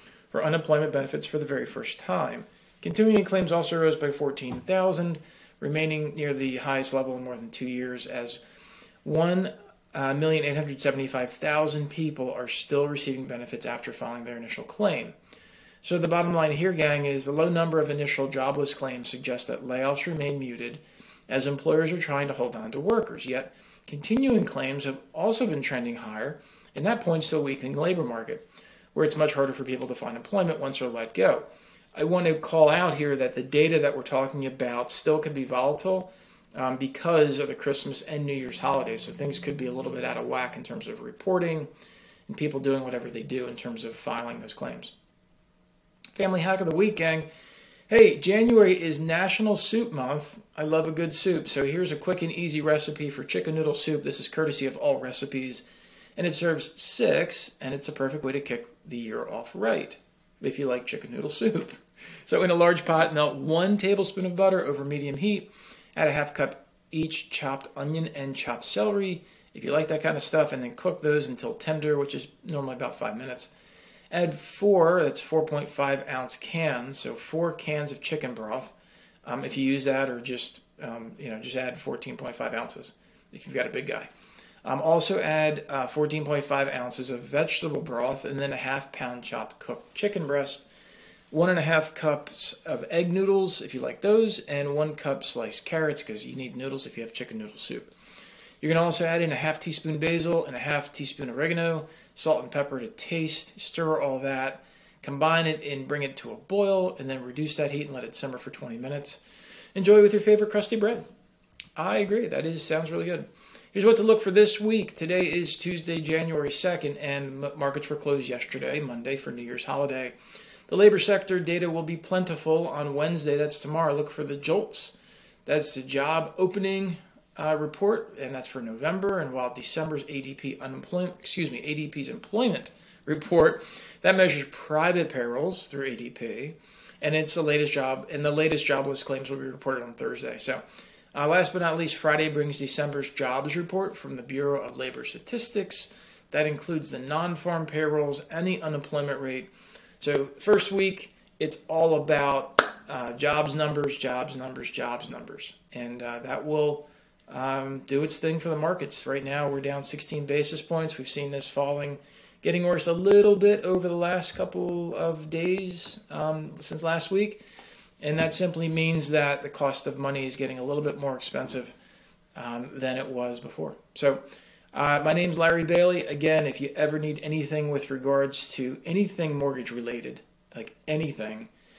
for unemployment benefits for the very first time. Continuing claims also rose by 14,000, remaining near the highest level in more than two years, as 1,875,000 people are still receiving benefits after filing their initial claim. So the bottom line here, gang, is the low number of initial jobless claims suggests that layoffs remain muted as employers are trying to hold on to workers. Yet continuing claims have also been trending higher, and that points to a weakening labor market, where it's much harder for people to find employment once they're let go. I want to call out here that the data that we're talking about still can be volatile um, because of the Christmas and New Year's holidays. So things could be a little bit out of whack in terms of reporting and people doing whatever they do in terms of filing those claims. Family hack of the week, gang. Hey, January is National Soup Month. I love a good soup, so here's a quick and easy recipe for chicken noodle soup. This is courtesy of Allrecipes, and it serves six, and it's a perfect way to kick the year off right if you like chicken noodle soup. So, in a large pot, melt one tablespoon of butter over medium heat. Add a half cup each chopped onion and chopped celery, if you like that kind of stuff, and then cook those until tender, which is normally about five minutes. Add four, that's 4.5 ounce cans, so four cans of chicken broth. Um, if you use that, or just um, you know, just add 14.5 ounces if you've got a big guy. Um, also add uh, 14.5 ounces of vegetable broth, and then a half pound chopped cooked chicken breast, one and a half cups of egg noodles if you like those, and one cup sliced carrots because you need noodles if you have chicken noodle soup. You can also add in a half teaspoon basil and a half teaspoon oregano, salt and pepper to taste. Stir all that, combine it and bring it to a boil, and then reduce that heat and let it simmer for 20 minutes. Enjoy with your favorite crusty bread. I agree. That is sounds really good. Here's what to look for this week. Today is Tuesday, January 2nd, and markets were closed yesterday, Monday, for New Year's holiday. The labor sector data will be plentiful on Wednesday. That's tomorrow. Look for the JOLTS. That's the job opening uh, report, and that's for November. And while December's ADP unemployment, excuse me, ADP's employment report that measures private payrolls through ADP, and it's the latest job. And the latest jobless claims will be reported on Thursday. So. Uh, last but not least, Friday brings December's jobs report from the Bureau of Labor Statistics. That includes the non farm payrolls and the unemployment rate. So, first week, it's all about uh, jobs numbers, jobs numbers, jobs numbers. And uh, that will um, do its thing for the markets. Right now, we're down 16 basis points. We've seen this falling, getting worse a little bit over the last couple of days um, since last week. And that simply means that the cost of money is getting a little bit more expensive um, than it was before. So, uh, my name's Larry Bailey. Again, if you ever need anything with regards to anything mortgage related, like anything,